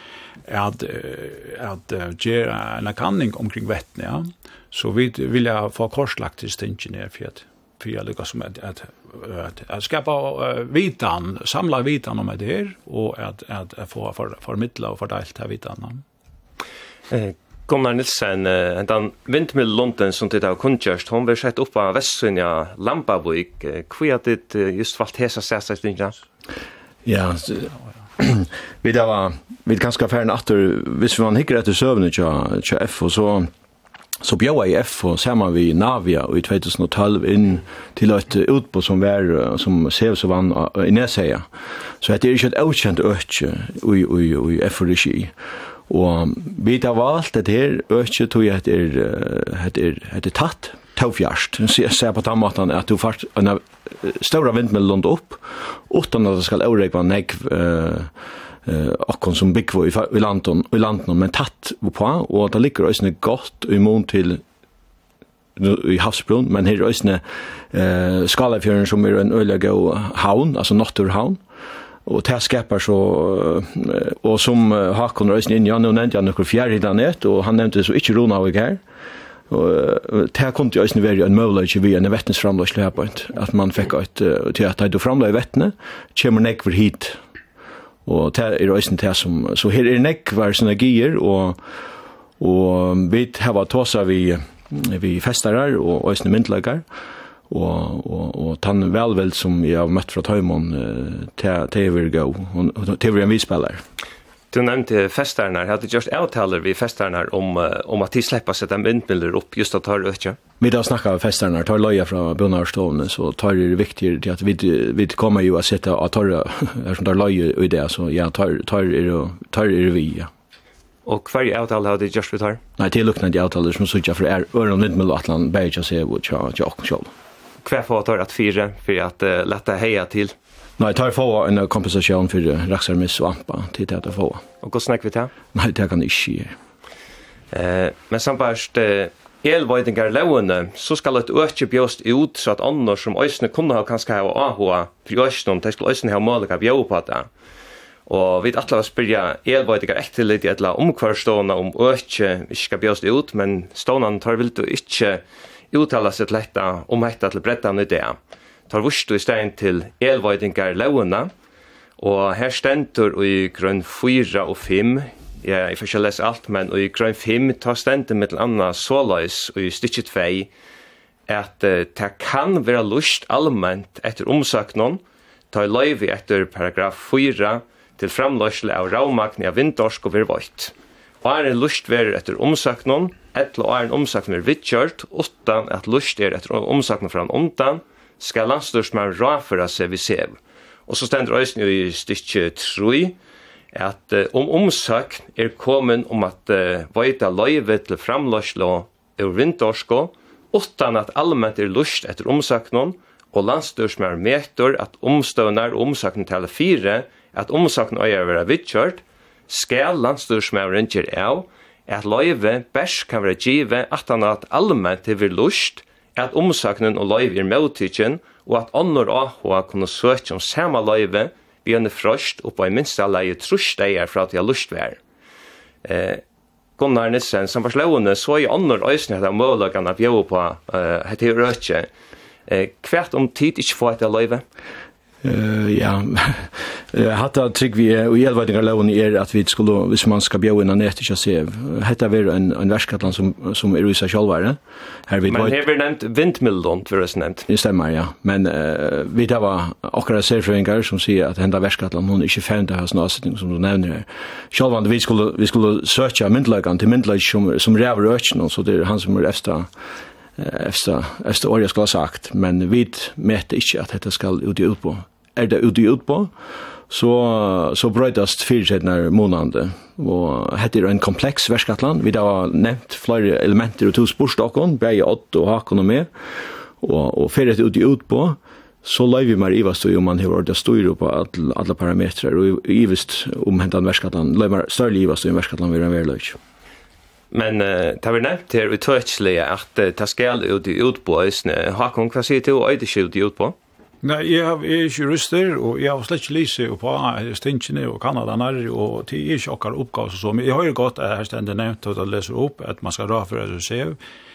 at, at gjøre en kanning omkring vettene, ja. Så vi vil jeg få korslagt til ned for at for jeg lykkes som at, at, at, at skapa vitan, samla vitan om det her, og at, at få for, formidla og fordelt her vitan. Eh, Gunnar Nilsen, den vindmiddel London som det har kunngjørst, hon vil sett opp av Vestsynja Lampavik. Hvor er det just valgt hesa sæsestingen? Ja, vi da var vi kan ska färna åter hvis man hickar efter sövn tja tja F och så så bjöa i F och samma vi Navia i 2012 in till ett utbo som var som ser så vann i Näsäja. Så det är ju ett okänt ötje i oj F regi. Og vi har valgt det her, økje tog jeg etter er tatt, tåfjørst. Så jeg ser på den måten at du får en større vindmøllund opp, utan at det skal overrekke nekv, uh, eh och som bikvo i, i landet i landet men tatt på och det ligger ösne gott i mån till i havsbrun, men her er øsne eh, Skalafjøren som er en øyelig og havn, altså Notturhavn, og det skapar så, og som Hakon Røysen inn, ja, nå nevnte jeg noen fjærhidanet, og han nevnte så ikke och her, og det kom til Øysen være en mulighet vi en vettens framløsle her på, at man fikk et, til at da framløy vettene, kommer nekver hit, og det er også det som, så her er nekvar synergier, og, og vi har tåsa vi, vi festarar og også myndelagar, og og og tann velvel som jeg har møtt fra Tøymon til til Virgo og til vi en visspellar. Du nämnde festarna. Hade just avtaler vi festarna om om att släppa sätta vindmyllor upp just att ta öka. Vi då snakket om festarna, tar loja från Bonnarstorn så tar det viktigt att vi vi kommer ju att sätta att ta är som tar loja i det så ja tar tar det tar det vi. Ja. Og hver avtale har det gjort vi tar? Nei, det er lukkende de avtaler som sutja for er øren litt med Atlan, bare ikke å se hvor tja tja, tja, Hver får tar at fire, for at uh, lette heia til? Nei, tar få en kompensasjon for raksarmiss og ampa til det å få. Og hva snakker vi til? Nei, det kan jeg ikke gjøre. Eh, men samtidig, eh, elvøydingar lovene, så skal et øke bjøst ut så at andre som øsne kunne ha kanskje ha AHA for øsne, de skulle øsne ha målet av bjøy på det. Og vi atler å spyrja elvøydingar ekte litt i etla omkvarstående om øke ikke skal bjøst ut, men stående tar vil du ikke uttale seg til dette om dette til bredden i det tar vurst i stein til elvøydingar launa, og her stendur i grønn 4 og 5, ja, jeg får ikke lese alt, men i grønn 5 tar stendur mittel anna såleis i stykket 2, at uh, det kan være lust allment etter omsøknon, ta i løyvi etter paragraf 4 til framløsle av raumakni av vindorsk og virvøyt. Og er en lust ver etter omsøknon, etter og er en omsøknon er vidkjørt, utan at lust er etter omsøknon fra en omtan, skal landstyrsmann rafera seg vi sev. Og så stender øysen i stikje 3, at uh, om omsøkn er kommet om at uh, veita løyve til framløslo og vindorsko, utan at allment er lust etter omsøknon, og landstyrsmann meter at omstøvnar omsøkn til 4, at omsøkn øyer vera vittkjørt, skal landstyrsmann gjør av, at løyve bærs kan være give at han at allment er lust, at omsaknen og løyve er møttikken, og at ånder AHA kunne søke om samme løyve vi gjerne frøst og på en minste leie trusdeier fra at jeg har lyst vær. Eh, Gunnar Nissen, som var slående, så i ånder øyne etter målagene bjør på uh, hette røtje. Eh, hvert om tid ikke får etter løyve? Ja. Uh, ja, hatta trygg vi er, og gjelværdingar loven er at vi skulle, hvis man skal bjau inna nett, ikke se, hetta vi en, en verskatlan som, som er uisa sjálvare. Her vi men hever nevnt vindmildon, for det nevnt. Det stemmer, ja. Men uh, vi tar var akkurat serfrøyngar som sier at henda verskatlan, hun er ikke fænd av sånn avsetning som du nevner her. Sjálvan, vi skulle, vi skulle søtja myndlagan til myndlag som, som ræver økken, så det er han som er efter efter, efter år jag skulle ha sagt, men vi mätte inte att detta ska ut i utpå. är det ut i utpå, så, så brøytast fyrtjettene när Og och heter en komplex värskatland Vi har nämnt flera element och två sporstokken, bare åt och haken och med och och fyrtjettene ut i utpå, så lägger vi mer ivast om man har ordet styr på alle parametrar, og ivast om hentan lägger större mer større ivast i värskatland vi er en verløy. Men uh, det var nevnt her utøtselig at uh, det skal ut i utbåisene. Håkon, hva sier du og øyde ikke ut i utbå? Nei, jeg er ikke ruster, og jeg har slett ikke lyse på Stinkene og Kanadaner, og det er ikke akkurat oppgave og så. Men jeg har jo godt at her stender nevnt at jeg leser opp at man skal raføre seg selv.